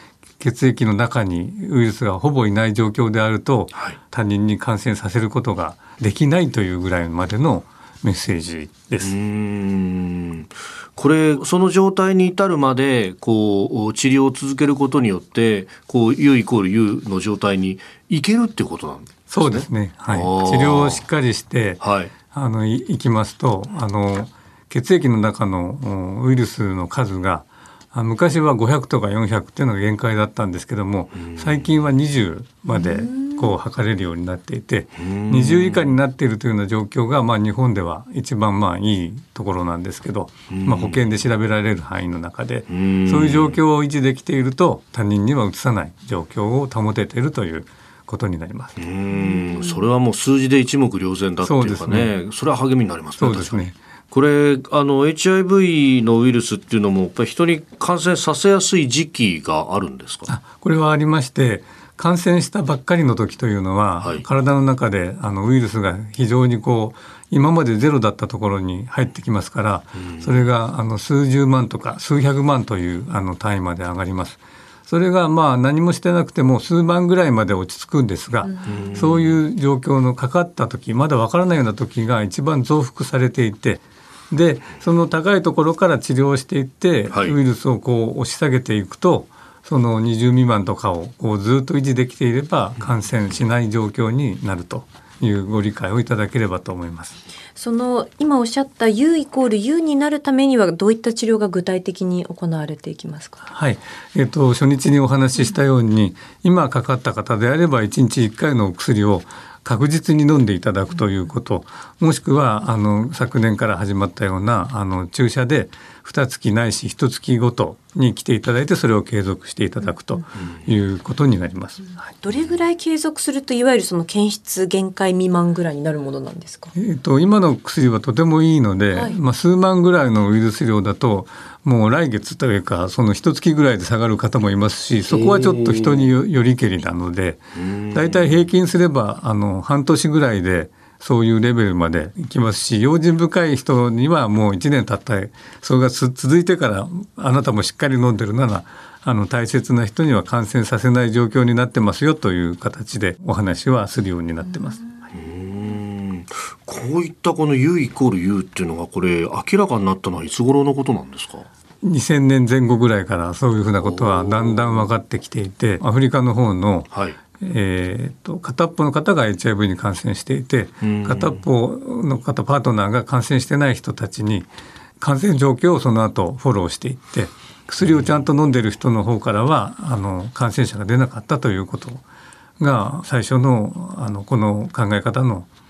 血液の中にウイルスがほぼいない状況であると、他人に感染させることができないというぐらいまでのメッセージです。これその状態に至るまでこう治療を続けることによってこう U イコール U の状態にいけるってことなんですそうですね。はい。治療をしっかりして、はい、あのいいきますと、あの血液の中のウイルスの数が昔は500とか400っていうのが限界だったんですけども、最近は20までこう測れるようになっていて、20以下になっているというような状況が、まあ、日本では一番まあいいところなんですけど、まあ、保険で調べられる範囲の中で、そういう状況を維持できていると他人にはうつさない状況を保てているということになります。うんそれはもう数字で一目瞭然だっていうかね、そ、ね、れは励みになりますね。そうですね。これあの HIV のウイルスっていうのもやっぱり人に感染させやすい時期があるんですか？これはありまして。感染したばっかりの時というのは、はい、体の中であのウイルスが非常にこう今までゼロだったところに入ってきますから、うん、それがあの数十万とか数百万というあの単位まで上がります。それがまあ何もしてなくても数万ぐらいまで落ち着くんですが、うん、そういう状況のかかった時まだわからないような時が一番増幅されていてでその高いところから治療していって、はい、ウイルスをこう押し下げていくとその20未満とかをこうずっと維持できていれば感染しない状況になるというご理解をいただければと思います。その今おっしゃった U イコール U になるためにはどういった治療が具体的に行われていきますか？はい、えっ、ー、と初日にお話ししたように、今かかった方であれば1日1回のお薬を確実に飲んでいただくということ、もしくはあの昨年から始まったようなあの注射で2月ないし1月ごとに来ていただいてそれを継続していただくということになります。どれぐらい継続するといわゆるその検出限界未満ぐらいになるものなんですか？えっ、ー、と今の薬はとてもいいので、はい、まあ数万ぐらいのウイルス量だともう来月というかその一月ぐらいで下がる方もいますしそこはちょっと人によりけりなのでだいたい平均すればあの半年ぐらいでそういうレベルまでいきますし用心深い人にはもう1年経った。それが続いてからあなたもしっかり飲んでるならあの大切な人には感染させない状況になってますよという形でお話はするようになってます。こういったこの U イコール U っていうのがこれ明らかになったのはいつ頃のことなんですか？2000年前後ぐらいからそういうふうなことはだんだん分かってきていてアフリカの方の、はい、えーと、片っぽの方が HIV に感染していて片っぽの方パートナーが感染してない人たちに感染状況をその後フォローしていって薬をちゃんと飲んでる人の方からはあの感染者が出なかったということが最初のあのこの考え方の